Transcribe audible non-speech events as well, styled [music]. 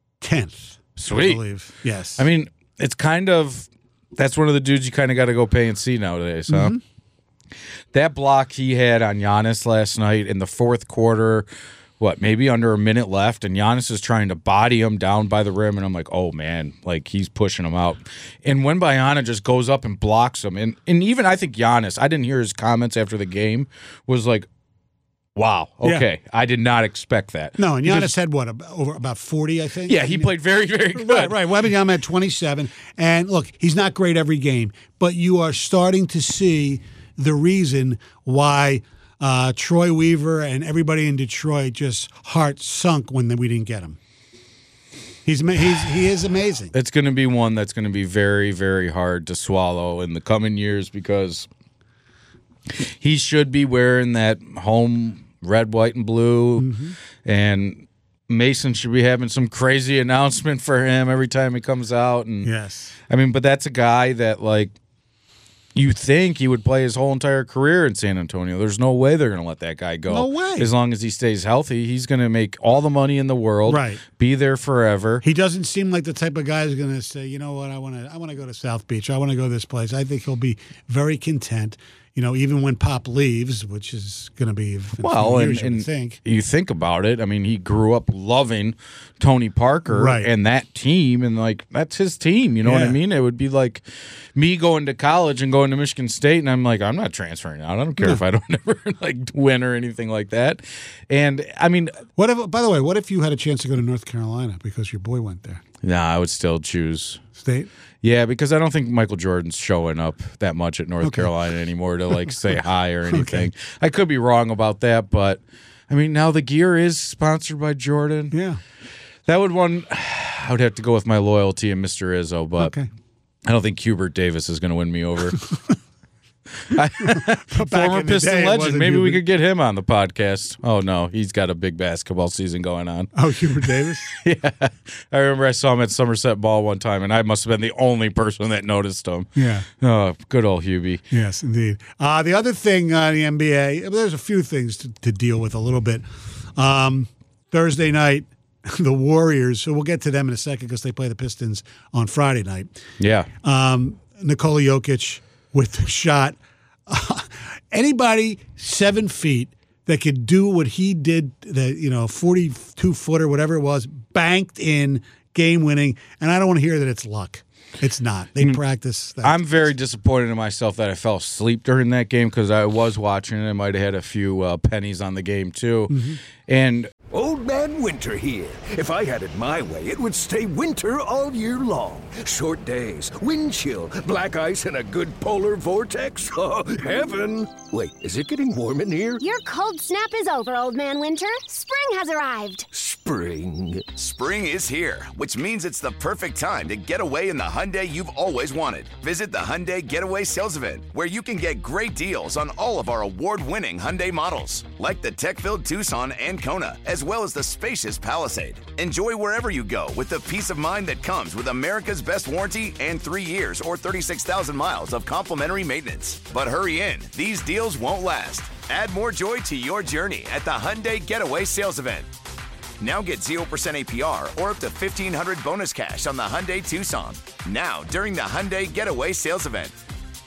10th. I Sweet. believe. Yes. I mean, it's kind of that's one of the dudes you kind of got to go pay and see nowadays, huh? Mm-hmm. That block he had on Giannis last night in the fourth quarter, what maybe under a minute left, and Giannis is trying to body him down by the rim, and I'm like, oh man, like he's pushing him out. And when Bayana just goes up and blocks him, and and even I think Giannis, I didn't hear his comments after the game, was like. Wow. Yeah. Okay. I did not expect that. no, and He Giannis just- had what, about, over about 40, I think? Yeah, he played very, very good. [laughs] Right, right. Webbyam at 27. And look, he's not great every game, but you are starting to see the reason why uh, Troy Weaver and everybody in Detroit just heart sunk when we didn't get him. He's, ma- he's he is amazing. it's going to be one that's going to be very very hard to swallow in the coming years because he should be wearing that home red white and blue Mm-hmm. and Mason should be having some crazy announcement for him every time he comes out and Yes. I mean but that's a guy that like you think he would play his whole entire career in San Antonio. There's no way they're going to let that guy go. No way. As long as he stays healthy, he's going to make all the money in the world. Right. Be there forever. He doesn't seem like the type of guy who's going to say, you know what, I want to, I want to go to South Beach. I want to go this place. I think he'll be very content. You know, even when Pop leaves, which is going to be a few Well, and, years, I would and think you think about it. I mean, he grew up loving Tony Parker Right. and that team, and like that's his team. You know what I Yeah. mean? It would be like me going to college and going to Michigan State, and I'm like, I'm not transferring out. I don't care if I don't [laughs] ever like win or anything like that. And I mean, What if, by the way, what if you had a chance to go to North Carolina because your boy went there? nah, I would still choose. State? Yeah, because I don't think Michael Jordan's showing up that much at North Carolina anymore to like [laughs] say hi or anything. I could be wrong about that, but I mean, now the gear is sponsored by Jordan. Yeah. That would one. [sighs] I would have to go with my loyalty and Mr. Izzo, but Okay. I don't think Hubert Davis is going to win me [laughs] over. back Former in the day, Piston it legend. wasn't Maybe we Hubert. could get him on the podcast. Oh no, he's got a big basketball season going on. [laughs] Oh, Hubert Davis? I remember I saw him at Somerset Ball one time, and I must have been the only person that noticed him. Yeah. Oh, good old Hubie. Yes, indeed. Uh, the other thing on the NBA, there's a few things to, to deal with a little bit. Um, Thursday night, [laughs] the Warriors, so we'll get to them in a second because they play the Pistons on Friday night. Yeah. Um, Nikola Jokic with the shot. [laughs] Anybody seven feet that could do what he did, that, you know, 42 footer, whatever it was, banked in game winning. And I don't want to hear that it's luck. It's not. They practice that. I'm very disappointed in myself that I fell asleep during that game because I was watching it. I might have had a few uh, pennies on the game too, Mm-hmm. and Old Man Winter here. If I had it my way, it would stay winter all year long. Short days, wind chill, black ice, and a good polar vortex. [laughs] Oh, heaven! Wait, is it getting warm in here? Your cold snap is over, Old Man Winter. Spring has arrived. Spring. Spring is here, which means it's the perfect time to get away in the Hyundai you've always wanted. Visit the Hyundai Getaway Sales Event, where you can get great deals on all of our award-winning Hyundai models, like the tech-filled Tucson and Kona, as well as the spacious Palisade. Enjoy wherever you go with the peace of mind that comes with America's best warranty and three years or 36,000 miles of complimentary maintenance. But hurry in, these deals won't last. Add more joy to your journey at the Hyundai Getaway Sales Event. Now get 0% APR or up to 1500 bonus cash on the Hyundai Tucson. Now, during the Hyundai Getaway Sales Event.